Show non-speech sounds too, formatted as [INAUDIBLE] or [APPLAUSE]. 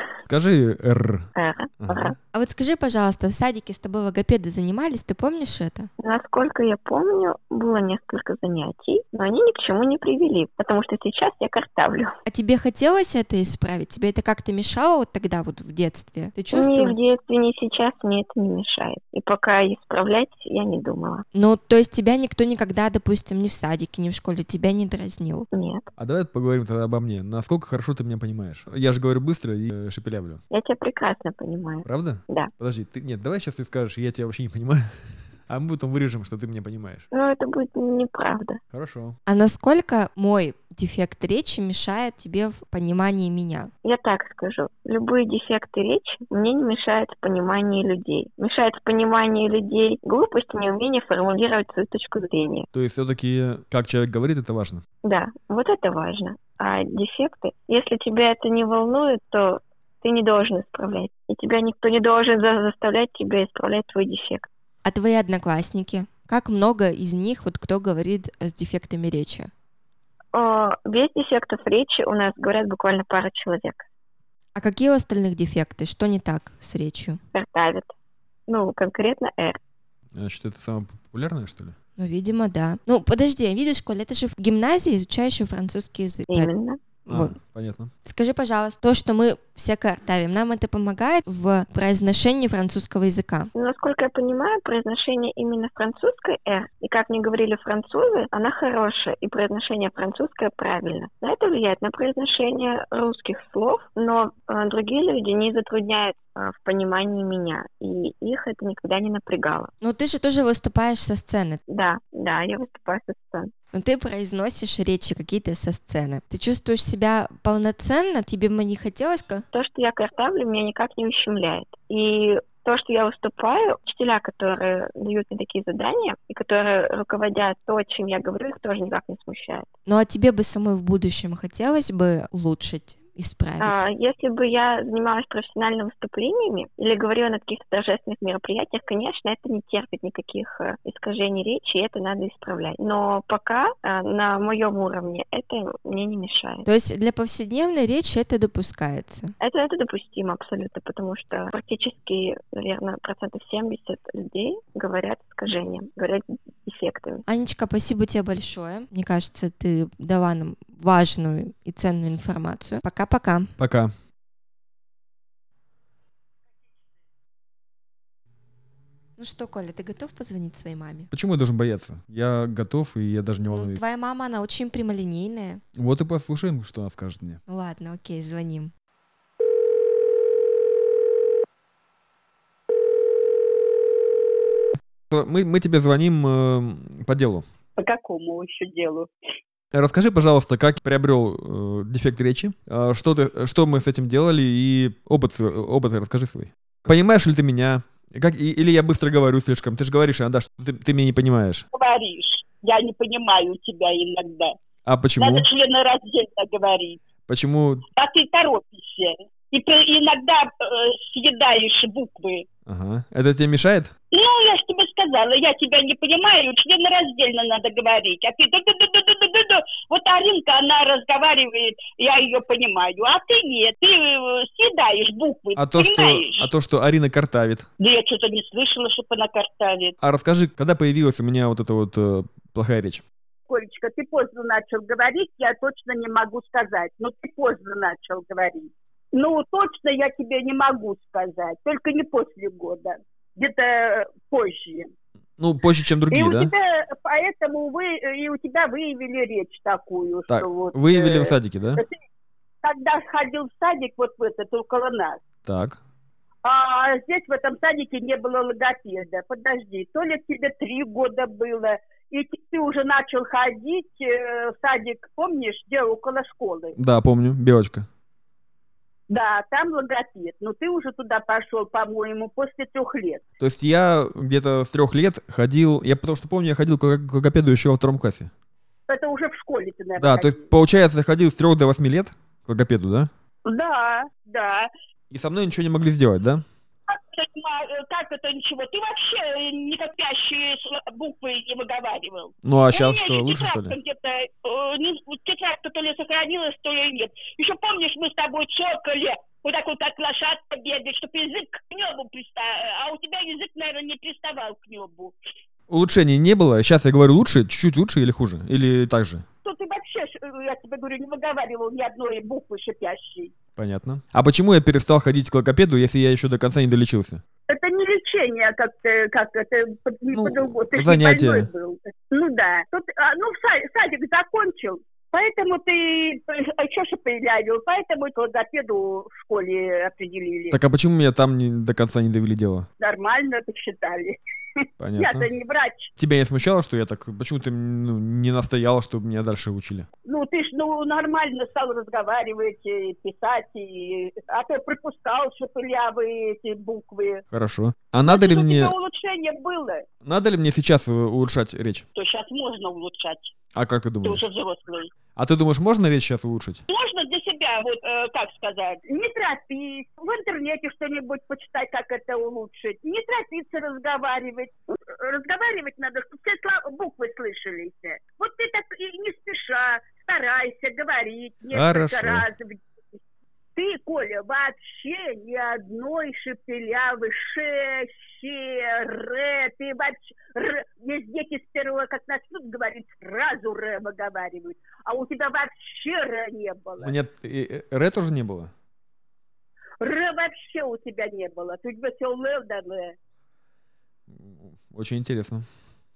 Скажи «р». Э, Ага. А вот скажи, пожалуйста, в садике с тобой логопеды занимались, ты помнишь это? Насколько я помню, было несколько занятий, но они ни к чему не привели, потому что сейчас я картавлю. А тебе хотелось это исправить? Тебе это как-то мешало вот тогда, вот в детстве? Ты Ни чувствовал? в детстве, ни сейчас мне это не мешает. И пока исправлять я не думала. Ну, то есть тебя никто никогда, допустим, ни в садике, ни в школе тебя не дразнил. Нет. А давай поговорим тогда обо мне. Насколько хорошо ты меня понимаешь? Я же говорю быстро и э, шепелявлю. Я тебя прекрасно понимаю. Правда? Да. Подожди, ты... Нет, давай сейчас ты скажешь, я тебя вообще не понимаю. [LAUGHS] А мы потом вырежем, что ты меня понимаешь. Но это будет неправда. Хорошо. А насколько мой дефект речи мешает тебе в понимании меня? Я так скажу. Любые дефекты речи мне не мешают в понимании людей. Мешает в понимании людей глупость и неумение формулировать свою точку зрения. То есть все-таки, как человек говорит, это важно. Да, вот это важно. А дефекты, если тебя это не волнует, то ты не должен исправлять. И тебя никто не должен за- заставлять тебя исправлять твой дефект. А твои одноклассники? Как много из них, вот кто говорит с дефектами речи? О, без дефектов речи у нас говорят буквально пара человек. А какие у остальных дефекты? Что не так с речью? Картавит. Ну, конкретно «р». Значит, это самое популярное, что ли? Ну, видимо, да. Ну, подожди, видишь, Коля, это же в гимназии изучающий французский язык. Именно. А, Вот. понятно. Скажи, пожалуйста, то, что мы все картавим, нам это помогает в произношении французского языка? Но, насколько я понимаю, произношение именно французской «р», и как мне говорили французы, она хорошая, и произношение французское правильно. На это влияет на произношение русских слов, но э, другие люди не затрудняют э, в понимании меня, и их это никогда не напрягало. Ну, ты же тоже выступаешь со сцены, Да, да, я выступаю со сцены. но ты произносишь речи какие-то со сцены. Ты чувствуешь себя полноценно? Тебе бы не хотелось? ка- То, что я картавлю, меня никак не ущемляет. И то, что я выступаю, учителя, которые дают мне такие задания, и которые руководят то, чем я говорю, их тоже никак не смущает. Ну, а тебе бы самой в будущем хотелось бы улучшить исправить? А, Если бы я занималась профессиональными выступлениями или говорила на каких-то торжественных мероприятиях, конечно, это не терпит никаких э, искажений речи, и это надо исправлять. Но пока э, на моем уровне это мне не мешает. То есть для повседневной речи это допускается. Это, это допустимо абсолютно, потому что практически, наверное, процентов 70 людей говорят искажением, говорят дефектами. Анечка, спасибо тебе большое. Мне кажется, ты дала нам важную и ценную информацию. Пока-пока. Пока. Ну что, Коля, ты готов позвонить своей маме? Почему я должен бояться? Я готов, и я даже не Ну, волнуюсь. твоя мама, она очень прямолинейная. Вот и послушаем, что она скажет мне. Ну ладно, окей, звоним. Э, Мы, мы тебе звоним э, по делу. Э, По какому еще делу? Расскажи, пожалуйста, как приобрел э, дефект речи, э, что, ты, что мы с этим делали, и опыт, св- опыт расскажи свой. Понимаешь ли ты меня? Как, и- или я быстро говорю слишком? Ты же говоришь иногда, что ты, ты меня не понимаешь. Говоришь, я не понимаю тебя иногда. А почему? Надо членораздельно говорить. Почему? А ты торопишься. И ты иногда э, съедаешь буквы. Ага. Это тебе мешает? Ну, я же тебе сказала, я тебя не понимаю, членораздельно надо говорить. А ты ду-ду-ду-ду-ду-ду-ду. Вот Аринка, она разговаривает, я ее понимаю. А ты нет, ты э, съедаешь буквы, А то, что, понимаешь? а то, что Арина картавит. Да я что-то не слышала, чтобы она картавит. А расскажи, когда появилась у меня вот эта вот э, плохая речь? Колечка, ты поздно начал говорить, я точно не могу сказать. Но ты поздно начал говорить. Ну, точно я тебе не могу сказать, только не после года, где-то позже. Ну, позже, чем и другие, у да? тебя, поэтому вы, и у тебя выявили речь такую, Так, что вот... Выявили э, в садике, да? Когда ходил в садик вот в этот, около нас, Так. а здесь в этом садике не было логопеда. Подожди, то ли тебе три года было, и т- ты уже начал ходить э, в садик, помнишь, где около школы? Да, помню, белочка. Да, там логопед. Но ты уже туда пошел, по-моему, после трех лет. То есть я где-то с трех лет ходил, я потому что помню, я ходил к лог- к логопеду еще во втором классе. Это уже в школе ты, наверное, Да, то есть получается, я ходил с трех до восьми лет к логопеду, да? Да, да. И со мной ничего не могли сделать, да? Как это, ма- э, как это ничего? Ты вообще э, некопящие сло- буквы не выговаривал. Ну а У сейчас меня что, еще лучше что тетрадка ли? Где-то, э, не- вот тетрадка то ли сохранилась, то ли нет. Еще помнишь, мы с тобой цокали, вот так вот как лошадка бегает, чтобы язык к небу приставал. А у тебя язык, наверное, не приставал к небу. Улучшений не было, сейчас я говорю лучше, чуть-чуть лучше или хуже, или так же? Что ты вообще, ш- э, я тебе говорю, не выговаривал ни одной буквы шипящей. Понятно. А почему я перестал ходить к логопеду, если я еще до конца не долечился? Это не лечение, как ты, как это по- не Ну, по-другому. Ты ж не занятие. больной был. Ну да. Тут, а, ну, са- садик закончил, поэтому ты а еще шепелявил, поэтому к логопеду в школе определили. Так а почему меня там не- до конца не довели дело? Нормально посчитали. Я-то Понятно. не врач. Тебя не смущало, что я так... Почему ты ну, не настояла, чтобы меня дальше учили? Ну, ты ж ну, нормально стал разговаривать, и писать, и... а ты пропускал шепелявые эти буквы. Хорошо. А надо ли Что у мне... тебя улучшение было? Надо ли мне сейчас э, улучшать речь? То сейчас можно улучшать, А как ты ты думаешь? уже взрослый. А ты думаешь, можно речь сейчас улучшить? Можно для себя, вот э, как сказать, не торопись, в интернете что-нибудь почитать, как это улучшить, не торопиться разговаривать. Разговаривать надо, чтобы все сла- буквы слышались. Вот ты так и не спеша, старайся говорить несколько Хорошо. раз в день. Ты, Коля, вообще ни одной шепелявы, ше, ще, ре, ты вообще, р, есть дети с первого, как начнут говорить, сразу ре выговаривают, а у тебя вообще ре не было. У меня э, э, ре тоже не было. Ре вообще у тебя не было, ты у тебя все лэ да лэ. Очень интересно.